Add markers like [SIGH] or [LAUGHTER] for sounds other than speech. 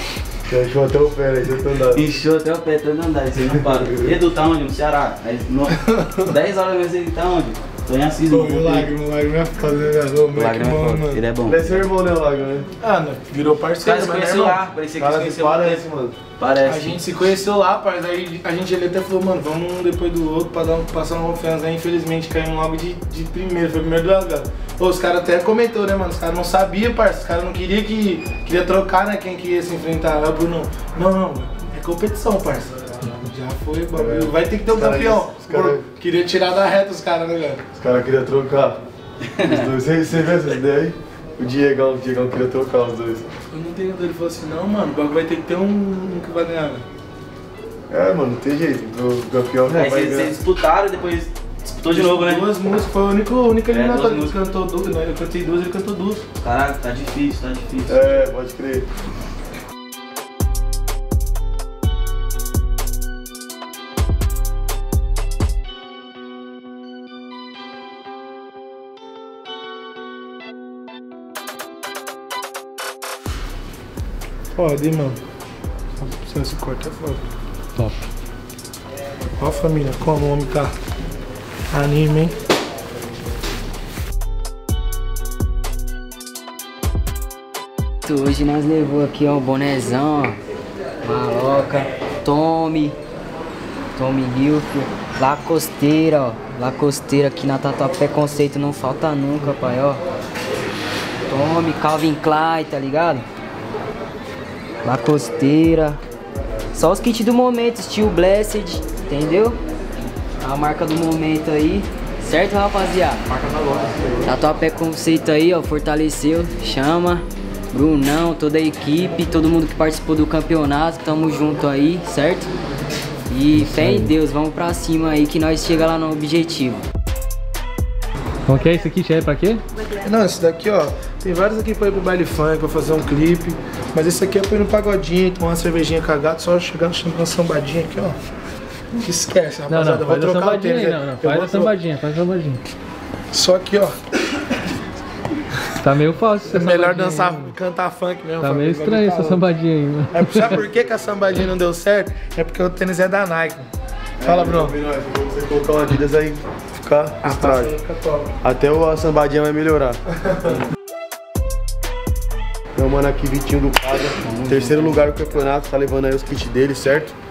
Fechou até o pé, né? Você tá andando. Inchou até o pé, tanto andar, você não para. [LAUGHS] Edu tá onde? No Ceará. Aí, no, [LAUGHS] 10 horas mesmo ele tá onde? Tô em Assis, Pô, no o. Lágrima, o Lágrima é foda, né, velho? O O Lágrima é bom, foda, mano. ele é bom. Ele é seu irmão, né, Lago, né? Ah, né? Virou parceiro, se mas é conheceu irmão. lá, parecia que se conheceu lá. parece, mano. Parece. A gente se conheceu lá, parça, aí a gente ele até falou, mano, vamos um depois do outro pra dar passar uma confiança. Aí infelizmente caímos logo de, de primeiro, foi o primeiro duelo, cara. Pô, os caras até comentou, né, mano? Os caras não sabiam, parça, os caras não queriam que. Queria trocar, né, quem que ia se enfrentar. Aí o Bruno, não, não, é competição, parça. Já foi, bagulho. Vai ter que ter um campeão. os caras- Pô, Queria tirar da reta os caras, né, velho? Os caras queriam trocar. Os dois. Você, você viu essa ideia aí? O Diegão, o Diegão queria trocar os dois. Eu não tenho dúvida, ele falou assim, não, mano, o bagulho vai ter que ter um, um que vai ganhar, velho. É, mano, não tem jeito. O campeão já Aí vai vocês ganhar. vocês disputaram e depois disputou de novo, né? Duas músicas, foi a única, única É, duas eliminatória que ele músicas. cantou duas, né? Eu cantei duas, ele cantou duas. Caraca, tá difícil, tá difícil. É, pode crer. Foda, hein, mano. Se esse corte é foda. Top. Ó, família, como o homem tá anime, hein? Hoje nós levou aqui, ó, o bonezão, ó, maloca, Tommy, Tommy Hilfiger, Lacosteira, ó, Lacosteira aqui na Tatuapé Conceito não falta nunca, pai, ó. Tommy, Calvin Klein, tá ligado? Lacosteira, só os kits do momento, estilo Blessed, entendeu? A marca do momento aí, certo, rapaziada? Marca da loja. Tatuapé Conceito aí, ó, fortaleceu, chama. Brunão, toda a equipe, todo mundo que participou do campeonato, tamo junto aí, certo? E fé em Deus, vamos pra cima aí que nós chega lá no objetivo. Como que é isso aqui? É pra quê? Não, esse daqui, ó, tem vários aqui pra ir pro baile funk, pra fazer um clipe. Mas esse aqui é pra ir no pagodinho, tomar uma cervejinha cagada, só chegar no uma sambadinha aqui, ó. Que esquece, Não, rapaziada. não, eu vou trocar o tênis. aí, não, não. Faz a sambadinha, faz a sambadinha. Só aqui, ó. Tá meio fácil essa É melhor dançar, aí, cantar funk mesmo. Tá meio estranho essa sambadinha aí, né? É, sabe por que, que a sambadinha não deu certo? É porque o tênis é da Nike. Fala, Bruno. Se Você colocar uma Adidas aí, ficar estrago. Fica top. Até o a sambadinha vai melhorar. [LAUGHS] Meu mano aqui, Vitinho do Quadra. Terceiro lugar no campeonato, tá levando aí os kits dele, certo?